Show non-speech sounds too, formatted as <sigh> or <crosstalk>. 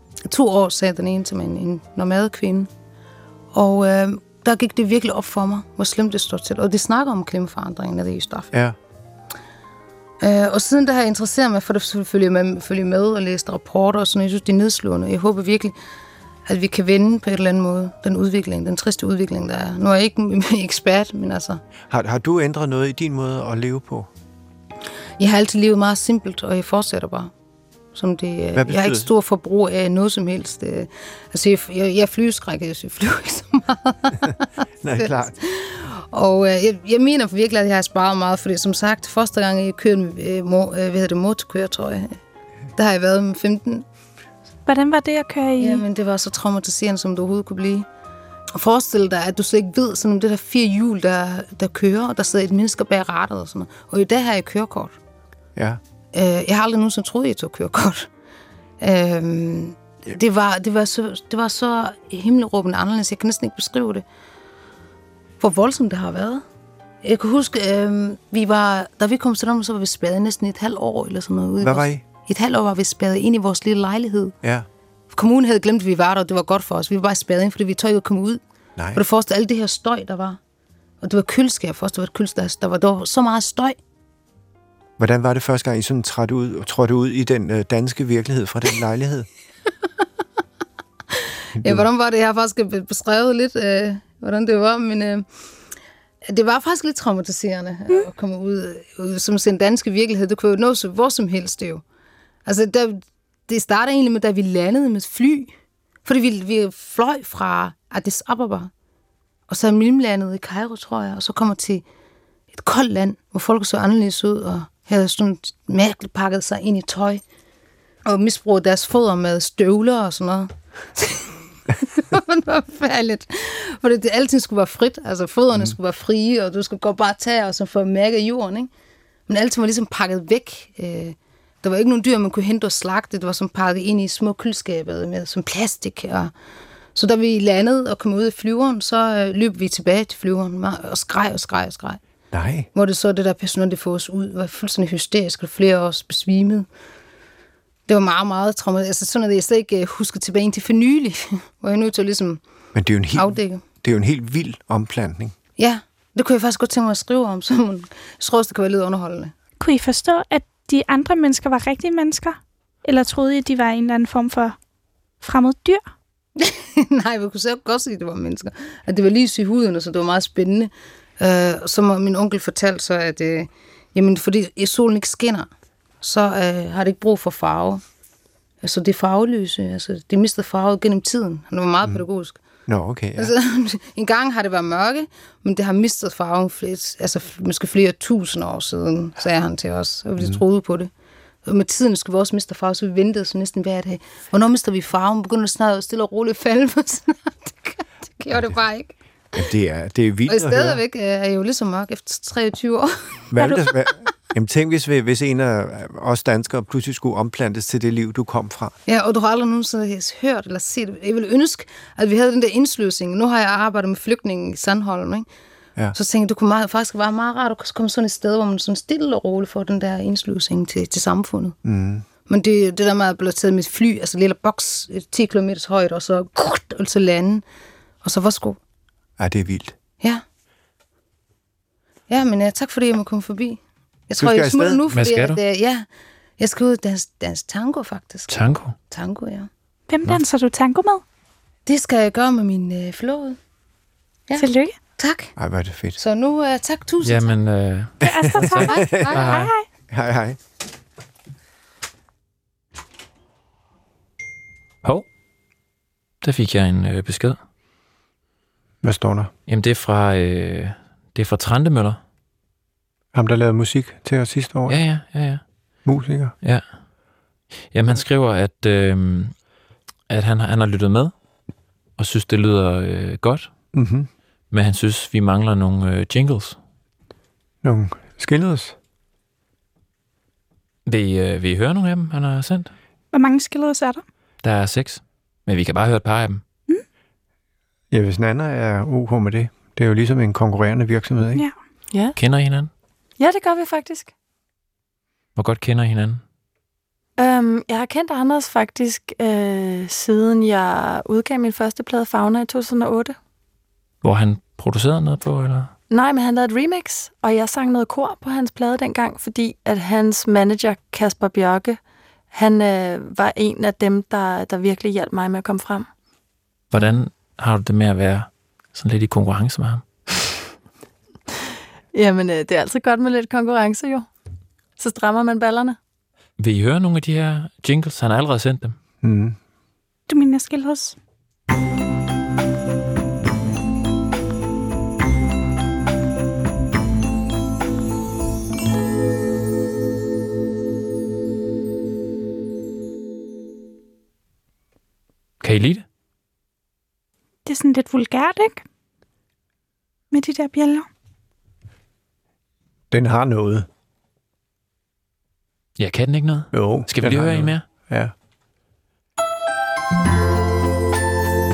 To år, sagde den ene til mig, en, en nomadekvinde. Og øh, der gik det virkelig op for mig, hvor slemt det står til. Og det snakker om klimaforandringen af det i stof. Ja. Øh, og siden der har jeg interesseret mig for det, så følger med, følger med og læst rapporter og sådan noget. Jeg synes, det er nedslående. Jeg håber virkelig, at vi kan vende på et eller andet måde den udvikling, den triste udvikling, der er. Nu er jeg ikke <laughs> ekspert, men altså, Har, har du ændret noget i din måde at leve på? <laughs> jeg har altid levet meget simpelt, og jeg fortsætter bare. Som det, Hvad øh, jeg betyder har ikke det? stor forbrug af noget som helst. Øh, Altså, jeg, jeg, jeg flyskrækker, jeg flyver <laughs> ikke så meget. Nej, Fedt. klart. Og øh, jeg, jeg mener virkelig, at jeg har sparet meget, fordi som sagt, første gang jeg kørte øh, mo, øh, hvad hedder det, motorkøretøj, øh, der har jeg været med 15, Hvordan var det at køre i? Jamen. Jamen, det var så traumatiserende, som det overhovedet kunne blive. Og forestil dig, at du slet ikke ved, sådan om det der fire hjul, der, der kører, og der sidder et menneske bag rattet og sådan noget. Og i dag har jeg kørekort. Ja. Øh, jeg har aldrig nogensinde troet, jeg tog kørekort. Øh, det, var, det, var så, det var så himmelråbende anderledes. Jeg kan næsten ikke beskrive det. Hvor voldsomt det har været. Jeg kan huske, øh, vi var, da vi kom til dem, så var vi spadet næsten et halvt år eller sådan noget. Ude Hvad var vores, I? Et halvt år var vi spadet ind i vores lille lejlighed. Ja. Kommunen havde glemt, at vi var der, og det var godt for os. Vi var bare spadet ind, fordi vi tør ikke at komme ud. Nej. Og du forestiller dig, alt det her støj, der var. Og det var køleskab først, det var et køleskab, der var, der var så meget støj. Hvordan var det første gang, I sådan trådte ud, og trådte ud i den øh, danske virkelighed fra den lejlighed? Ja, hvordan var det? Jeg har faktisk be- beskrevet lidt, øh, hvordan det var, men øh, det var faktisk lidt traumatiserende mm. at komme ud, ud som sådan en dansk virkelighed. Du kunne jo nå så hvor som helst, det jo. Altså, der, det starter egentlig med, da vi landede med fly, fordi vi, vi fløj fra Addis Ababa, og så mellemlandet i Cairo, tror jeg, og så kommer til et koldt land, hvor folk så anderledes ud, og havde sådan mærkeligt pakket sig ind i tøj, og misbrugte deres fødder med støvler og sådan noget. <laughs> det var forfærdeligt. For det, alting skulle være frit. Altså, fødderne mm. skulle være frie, og du skulle gå bare tage og så få mærke af jorden, ikke? Men alting var ligesom pakket væk. Øh, der var ikke nogen dyr, man kunne hente og slagte. Det var som pakket ind i små køleskabet med som plastik. Og... Så da vi landede og kom ud af flyveren, så øh, løb vi tilbage til flyveren ma- og skreg og skreg og skreg. Nej. Hvor det så det der personale, det får os ud, var fuldstændig hysterisk, og flere af os besvimede. Det var meget, meget traumatisk. Altså sådan, at jeg slet ikke øh, husker tilbage indtil for nylig, <laughs> hvor jeg nu til at ligesom Men det er jo en helt, afdække. det er jo en helt vild omplantning. Ja, det kunne jeg faktisk godt tænke mig at skrive om, <laughs> så man- jeg tror også, det kan være lidt underholdende. <laughs> Kunne I forstå, at de andre mennesker var rigtige mennesker? Eller troede I, at de var en eller anden form for fremmed dyr? Nej, vi kunne selv godt se, at det var mennesker. At det var lys i huden, og så det var meget spændende. Uh, så må min onkel fortalte så, at uh, jamen, fordi solen ikke skinner, så uh, har det ikke brug for farve. Altså det farveløse, altså det mister farve gennem tiden. Han var meget mm. pædagogisk. Nå, okay. Ja. Altså, <laughs> en gang har det været mørke, men det har mistet farven flere, altså f- måske flere tusind år siden, sagde han til os, og vi troede på det. Og med tiden skulle vi også miste farve, så vi ventede så næsten hver dag. Hvornår mister vi farven? Begynder det snart at stille og roligt falde for snart. <laughs> Det, gør- det gjorde det bare ikke. Ja, det er, det er vildt Og at høre. stadigvæk øh, er jeg jo lige så mørk efter 23 år. Hvad vil der, hvad, jamen tænk, hvis, vi, hvis en af øh, os danskere pludselig skulle omplantes til det liv, du kom fra. Ja, og du har aldrig nogensinde hørt eller set. Jeg ville ønske, at vi havde den der indslusning. Nu har jeg arbejdet med flygtninge i Sandholm, ikke? Ja. Så tænkte jeg, det kunne meget, faktisk være meget rart at komme sådan et sted, hvor man sådan stille og roligt får den der indslusning til, til samfundet. Mm. Men det, det der med at blive taget med et fly, altså en lille boks, 10 km højt, og så, kut, og så lande, og så værsgo. Ja, det er vildt. Ja. Ja, men ja, tak fordi jeg må komme forbi. Jeg tror, skal jeg smutter afsted? nu, fordi skal at, du? øh, ja, jeg skal ud og danse, danse tango, faktisk. Tango? Tango, ja. Hvem danser du tango med? Det skal jeg gøre med min øh, flåde. Ja. Ja. Tillykke. Tak. Ej, hvor er det fedt. Så nu, øh, tak tusind. Jamen, øh, Det er Asta, <laughs> tak. tak. Hej, Hej, hej. hej. Hej, hej. hov. Der fik jeg en øh, besked. Hvad står der? Jamen, det er fra, øh, det er fra Trantemøller. Ham, der lavede musik til os sidste år. Ja, ja, ja, ja. Musiker. ja. Jamen, han skriver, at, øh, at han, har- han har lyttet med, og synes, det lyder øh, godt, Mm-hmm. men han synes, vi mangler nogle øh, jingles. Nogle skilledes. Vil I, øh, vil I høre nogle af dem, han har sendt? Hvor mange skillers er der? Der er seks, men vi kan bare høre et par af dem. Ja, hvis Nana er ok med det. Det er jo ligesom en konkurrerende virksomhed, ikke? Ja. Kender I hinanden? Ja, det gør vi faktisk. Hvor godt kender I hinanden? Øhm, jeg har kendt Anders faktisk, øh, siden jeg udgav min første plade Fauna i 2008. Hvor han producerede noget på, eller? Nej, men han lavede et remix, og jeg sang noget kor på hans plade dengang, fordi at hans manager, Kasper Bjørke, han øh, var en af dem, der, der virkelig hjalp mig med at komme frem. Hvordan har du det med at være sådan lidt i konkurrence med ham? Jamen, øh, det er altid godt med lidt konkurrence jo. Så strammer man ballerne. Vil I høre nogle af de her jingles? Han har allerede sendt dem. Mm. Du mener skillers? Kan I lide det? Det er sådan lidt vulgært, ikke? Med de der bjæller. Den har noget. Jeg kan den ikke noget. Jo. Skal vi den lige har høre en noget. mere? Ja.